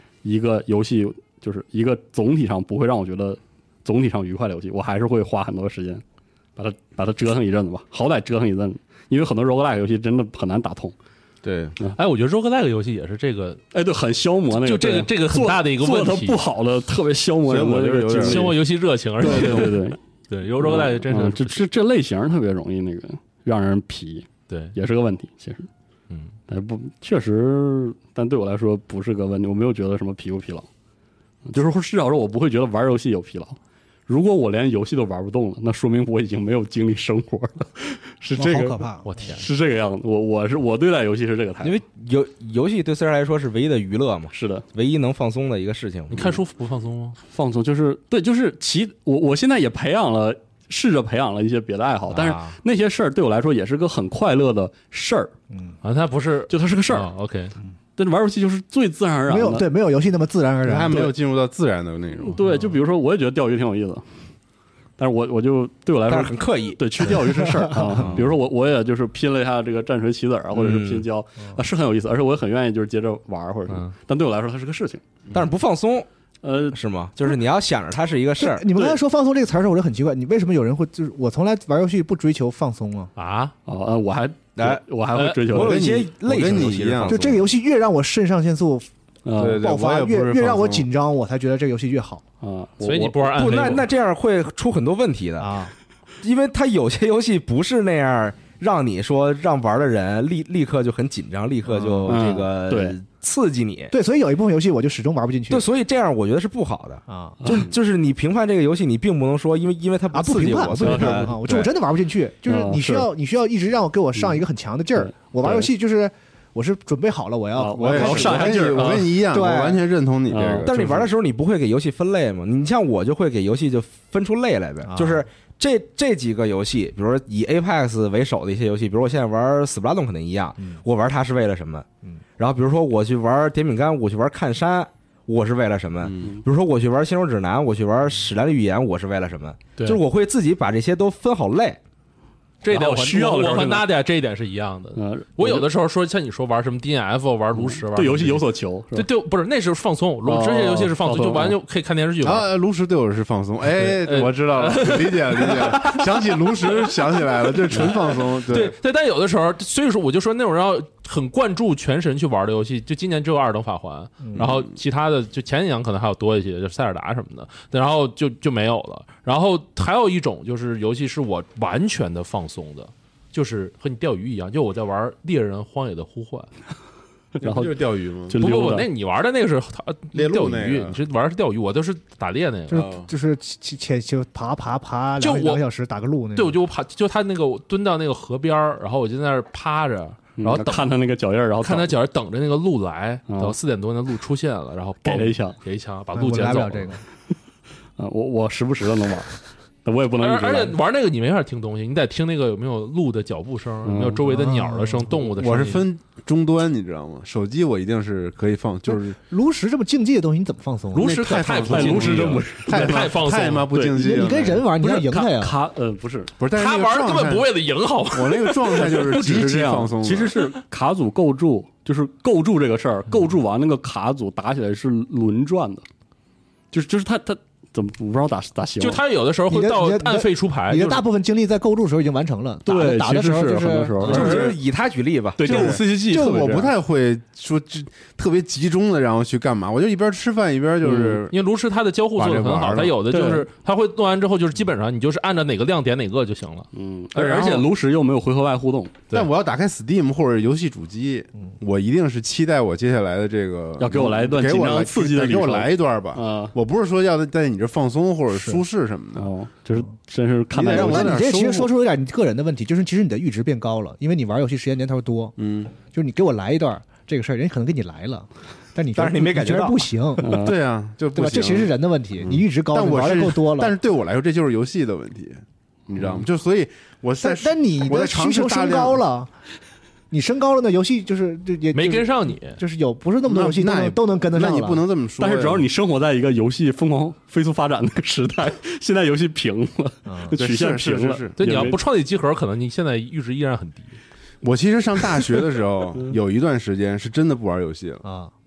一个游戏就是一个总体上不会让我觉得总体上愉快的游戏，我还是会花很多时间把它把它折腾一阵子吧，好歹折腾一阵子，因为很多 roguelike 游戏真的很难打通。对，哎，我觉得 roguelike 游戏也是这个哎，对，很消磨那个，就这个对这个很做大的一个问做的题不好的特别消磨人所以我的这就是有个点精对力消磨游戏热情，而且对对对对， 对，有 roguelike 真是嗯这这这类型特别容易那个让人皮，对也是个问题，其实，嗯，但是不确实，但对我来说不是个问题，我没有觉得什么疲不疲劳，就是至少说我不会觉得玩游戏有疲劳。如果我连游戏都玩不动了，那说明我已经没有精力生活了， 是这好个可怕！啊我天，是这个样子。我我是我对待游戏是这个态因度，为游游戏对 C 人来说是唯一的娱乐嘛，是的，唯一能放松的一个事情。你看书不放松吗？放松就是对，就是其我我现在也培养了，试着培养了一些别的爱好，但是啊那些事儿对我来说也是个很快乐的事儿，啊，它不是就它是嗯个事儿。啊，OK，但是玩游戏就是啊最自然而然没有的，对，没有游戏那么自然而还然。没有进入到自然的那种。对，就比如说我也觉得钓鱼挺有意思，但是我我就对我来但说是很刻意，对，去钓鱼是事儿啊。比如说我我也就是拼了一下这个战锤棋子儿啊，或者是拼胶啊，是很有意思，而且我也很愿意就是接着玩儿或者什么嗯。但对我来说，它是个事情。但是不放松呃，是吗？就是你要想着它是一个事儿对，你们刚才说放松这个词儿的时候，我就很奇怪，你为什么有人会就是我从来玩游戏不追求放松啊？啊，啊，呃我还哎我我还会追求我有一些我跟你类型游戏一是样放松就这个游戏越让我肾上腺素啊对对爆我发，也不是越放越让我松紧张，我才觉得这个游戏越好啊，所以你我不玩暗不，黑那吗那这样会出很多问题的，啊。因为它有些游戏不是那样让你说让玩的人立立刻就很紧张，立刻就嗯这个对刺激你。对，所以有一部分游戏我就始终玩不进去对，所以这样我觉得是不好的。啊就就是你评判这个游戏，你并不能说因为因为它啊！不刺激评我，判，不所以评判它啊！我这我对真的玩不进去，就是嗯你需是要你需要一直让我给我上一个很强的劲儿嗯。我玩游对戏就是我是准备好了，我啊要我也我要开要始上我来跟你劲儿啊我跟你一样，对我完全认同你这啊个。但是你玩的就时候，你不会给游戏分类吗？你像我就会给游戏就分出类来呗，啊就是这这几个游戏，比如说以 Apex 为首的一些游戏，比如我现在玩 Splatoon 肯定一样，嗯我玩它是为了什么？嗯然后比如说我去玩点饼干，我去玩看山，我是为了什么？嗯比如说我去玩《新手指南》，我去玩《史莱的语言》，我是为了什么？对就是我会自己把这些都分好类。这一然点啊后我和需要的时我候和就能 Nadia 这一点是一样的。呃我有的时候说像你说玩什么 DNF，玩炉石，玩嗯对游戏有所所求，是对吧对，不是那是放松，炉哦这些游戏是放松，放松就完就可以看电视剧玩。啊，炉石对我是放松，哎对，呃我知道了，理解了，理解了。想起炉石，想起来了，这纯放松。 对，对，但有的时候，所以说我就说那种要很灌注全神去玩的游戏，就今年只有《二等法环》，然后其他的就前几年可能还有多一些，就是塞尔达什么的，然后就就没有了。然后还有一种就是游戏是我完全的放松的，就是和你钓鱼一样，就我在玩《猎人：荒野的呼唤》。然后就是钓鱼吗？就不不溜不，那达。你玩的那个是他呃猎钓鹿那鱼，个你是玩的是钓鱼，我都是打猎那就个。是啊哦就是潜潜就爬爬爬就两个两我个小时打个路那对，我种。就爬，就他那个我蹲到那个河边儿，然后我就在那儿趴着，然后嗯等看他那个脚印儿，然后哦看他等脚上等着那个鹿来，哦嗯等四点多那鹿出现了，然后给嘣了一枪。给一枪把哎鹿我捡来不走了这个。啊，我我时不时的能玩儿，但我也不能而一直而且玩玩那个你没法听东西，你得听那个有没有鹿的脚步声，有没有周围的鸟啊的声、动物的声音。嗯我是分终端，你知道吗？手机我一定是可以放，就是炉石这么竞技的东西，你怎么放松啊？炉石那太可太不放松哎了竞炉技石真了不是太太放松了太妈不对竞技你了。你跟人玩，你不要是赢他呀。咔咔呃不是不是，但是他那个玩根本状态不为了赢，好吗？我那个状态就是不只极是其这样放松的，其实是卡组构筑，就是构筑这个事儿，构筑完那个卡组打起来是轮转的，就是就是他他怎么我不知道咋咋形就容，他有的时候会你的到你的按废出牌，你的就是大部分精力在构筑的时候已经完成了，打的对打的时候其实就是很多时候就而且是以它举例吧，对就是电子游戏就特别我不这样太会说这特别集中的，然后去干嘛，我就一边吃饭一边就是嗯因为炉石它的交互做的很把这玩好，儿它了有的就是对它会弄完之后，就是基本上你就是按照哪个亮点哪个就行了。嗯，对而然而后且炉石又没有回合外互动，但我要打开 Steam 或者游戏主机，我一定是期待我接下来的这个嗯要给我来一段给我紧张来刺激的给我旅程来一段吧。啊我不是说要在你这放松或者是舒适什么的，哦，就是真是看你待得游让我戏那有你点这其实收说获出有点你个人的问题，就是其实你的阈值变高了，因为你玩游戏时间年头多，嗯，就是你给我来一段这个事儿，人家可能给你来了，但你觉得但是你没感觉觉得到不行，对啊，就对不吧？行嗯这其实是人的问题，你阈值高，但你我玩是的够多了，但是对我来说这就是游戏的问题，你知道嗯吗？就所以我在但但你我在的需尝试求大升量高了，你升高了，那游戏就是就也没就是跟上你，就是有不是那么多游戏都那能都能跟得上那了，你不能这么说呀。但是只要你生活在一个游戏疯狂飞速发展的时代， 现在游戏平了，对曲线是是平了是是，嗯对，你也要没不创立集合，可能你现在阈值依然很低。我其实上大学的时 候嗯有一段时间是真的不玩游戏了。啊。